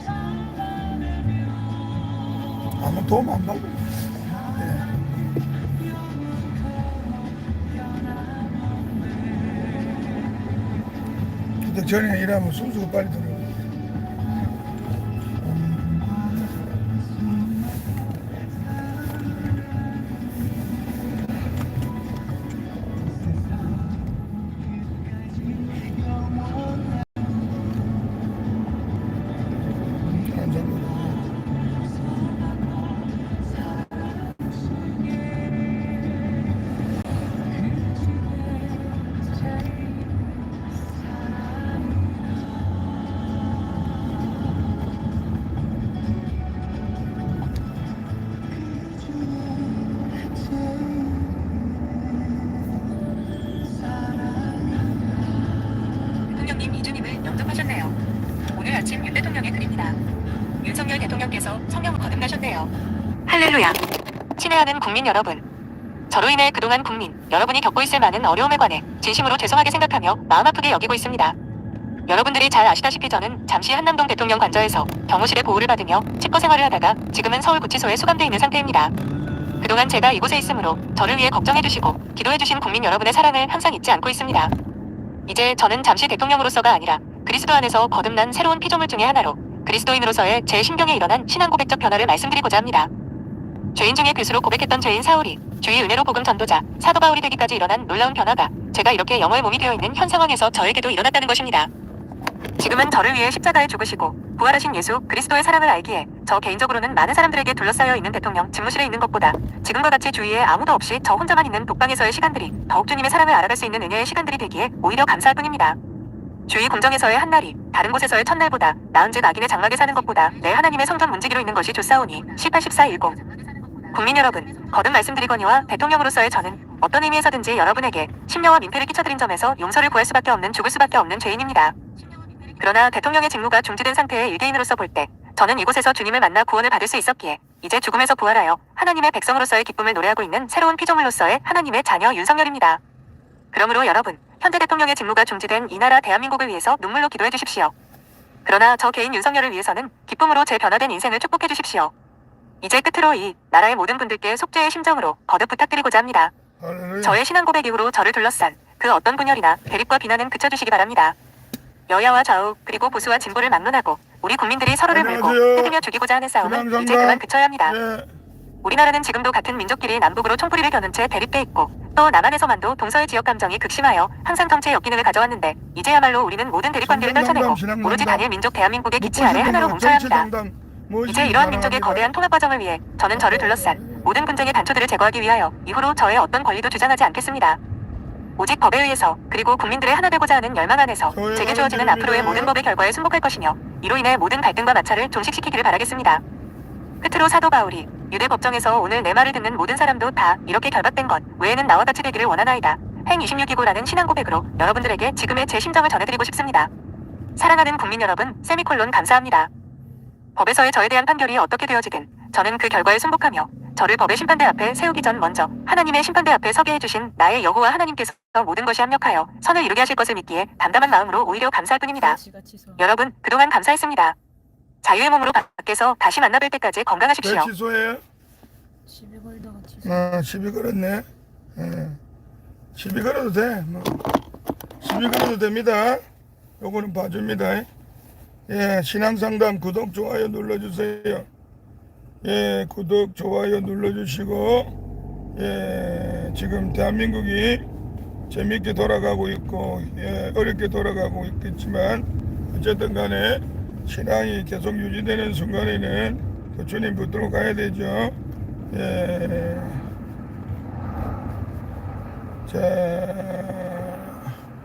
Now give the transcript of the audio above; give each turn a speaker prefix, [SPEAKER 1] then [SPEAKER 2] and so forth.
[SPEAKER 1] 아무 도움 안 받고. 예. 근데 전에 일하면 순수가 빨리 들어.
[SPEAKER 2] 대통령님 이주님을 영접하셨네요. 오늘 아침 윤 대통령의 글입니다. 윤석열 대통령께서 성령 거듭나셨네요. 할렐루야. 친애하는 국민 여러분. 저로 인해 그동안 국민 여러분이 겪고 있을 많은 어려움에 관해 진심으로 죄송하게 생각하며 마음 아프게 여기고 있습니다. 여러분들이 잘 아시다시피 저는 잠시 한남동 대통령 관저에서 경호실의 보호를 받으며 치과 생활을 하다가 지금은 서울구치소에 수감돼 있는 상태입니다. 그동안 제가 이곳에 있으므로 저를 위해 걱정해 주시고 기도해 주신 국민 여러분의 사랑을 항상 잊지 않고 있습니다. 이제 저는 잠시 대통령으로서가 아니라 그리스도 안에서 거듭난 새로운 피조물 중의 하나로 그리스도인으로서의 제 심경에 일어난 신앙 고백적 변화를 말씀드리고자 합니다. 죄인 중에 글수록 고백했던 죄인 사울이 주의 은혜로 복음 전도자 사도 바울이 되기까지 일어난 놀라운 변화가 제가 이렇게 영어의 몸이 되어 있는 현 상황에서 저에게도 일어났다는 것입니다. 지금은 저를 위해 십자가에 죽으시고 부활하신 예수 그리스도의 사랑을 알기에 저 개인적으로는 많은 사람들에게 둘러싸여 있는 대통령 집무실에 있는 것보다 지금과 같이 주위에 아무도 없이 저 혼자만 있는 독방에서의 시간들이 더욱 주님의 사랑을 알아갈 수 있는 은혜의 시간들이 되기에 오히려 감사할 뿐입니다. 주위 공정에서의 한날이 다른 곳에서의 첫날보다 나은즉 악인의 장막에 사는 것보다 내 하나님의 성전 문지기로 있는 것이 좋사오니 181410 국민 여러분 거듭 말씀드리거니와 대통령으로서의 저는 어떤 의미에서든지 여러분에게 심려와 민폐를 끼쳐드린 점에서 용서를 구할 수밖에 없는 죽을 수밖에 없는 죄인입니다. 그러나 대통령의 직무가 중지된 상태의 일개인으로서 볼 때 저는 이곳에서 주님을 만나 구원을 받을 수 있었기에 이제 죽음에서 부활하여 하나님의 백성으로서의 기쁨을 노래하고 있는 새로운 피조물로서의 하나님의 자녀 윤석열입니다. 그러므로 여러분 현재 대통령의 직무가 중지된 이 나라 대한민국을 위해서 눈물로 기도해 주십시오. 그러나 저 개인 윤석열을 위해서는 기쁨으로 제 변화된 인생을 축복해 주십시오. 이제 끝으로 이 나라의 모든 분들께 속죄의 심정으로 거듭 부탁드리고자 합니다. 저의 신앙 고백 이후로 저를 둘러싼 그 어떤 분열이나 대립과 비난은 그쳐주시기 바랍니다. 여야와 좌우 그리고 보수와 진보를 막론하고 우리 국민들이 서로를 물고
[SPEAKER 1] 안녕하세요.
[SPEAKER 2] 뜯으며 죽이고자 하는 싸움은 이제. 그만 그쳐야 합니다.
[SPEAKER 1] 예.
[SPEAKER 2] 우리나라는 지금도 같은 민족끼리 남북으로 총풀이를 겨눈 채 대립돼 있고 또 남한에서만도 동서의 지역 감정이 극심하여 항상 정치의 역기능을 가져왔는데 이제야말로 우리는 모든 대립 관계를 떨쳐내고
[SPEAKER 1] 신앙
[SPEAKER 2] 오로지. 단일 민족 대한민국의 기치 아래 하나로
[SPEAKER 1] 거
[SPEAKER 2] 뭉쳐야 합니다.
[SPEAKER 1] 무엇이든지
[SPEAKER 2] 이제 이러한 민족의
[SPEAKER 1] 가능합니다.
[SPEAKER 2] 거대한 통합 과정을 위해 저는 저를 둘러싼 모든 분쟁의 단초들을 제거하기 위하여 이후로 저의 어떤 권리도 주장하지 않겠습니다. 오직 법에 의해서 그리고 국민들의 하나 되고자 하는 열망 안에서 제게 주어지는. 앞으로의 모든 법의 결과에 순복할 것이며 이로 인해 모든 갈등과 마찰을 종식시키기를 바라겠습니다. 끝으로 사도 바울이 유대 법정에서 오늘 내 말을 듣는 모든 사람도 다 이렇게 결박된 것 외에는 나와 같이 되기를 원하나이다. 행 26이고라는 신앙 고백으로 여러분들에게 지금의 제 심정을 전해드리고 싶습니다. 사랑하는 국민 여러분, 세미콜론 감사합니다. 법에서의 저에 대한 판결이 어떻게 되어지든 저는 그 결과에 순복하며 저를 법의 심판대 앞에 세우기 전 먼저 하나님의 심판대 앞에 서게 해주신 나의 여호와 하나님께서 모든 것이 합력하여 선을 이루게 하실 것을 믿기에 담담한 마음으로 오히려 감사할 뿐입니다. 여러분 그동안 감사했습니다. 자유의 몸으로 밖에서 다시 만나뵐 때까지 건강하십시오.
[SPEAKER 1] 왜 취소해요?
[SPEAKER 3] 집에 걸다가 취소.
[SPEAKER 1] 아, 시비 걸었네. 예. 시비 걸어도 돼. 뭐. 시비 걸어도 됩니다. 요거는 봐줍니다. 예, 신앙상담 구독, 좋아요 눌러주세요. 예, 구독, 좋아요 눌러주시고, 예, 지금 대한민국이 재밌게 돌아가고 있고, 예, 어렵게 돌아가고 있겠지만, 어쨌든 간에 신앙이 계속 유지되는 순간에는 그 주님 붙들고 가야 되죠. 예. 자,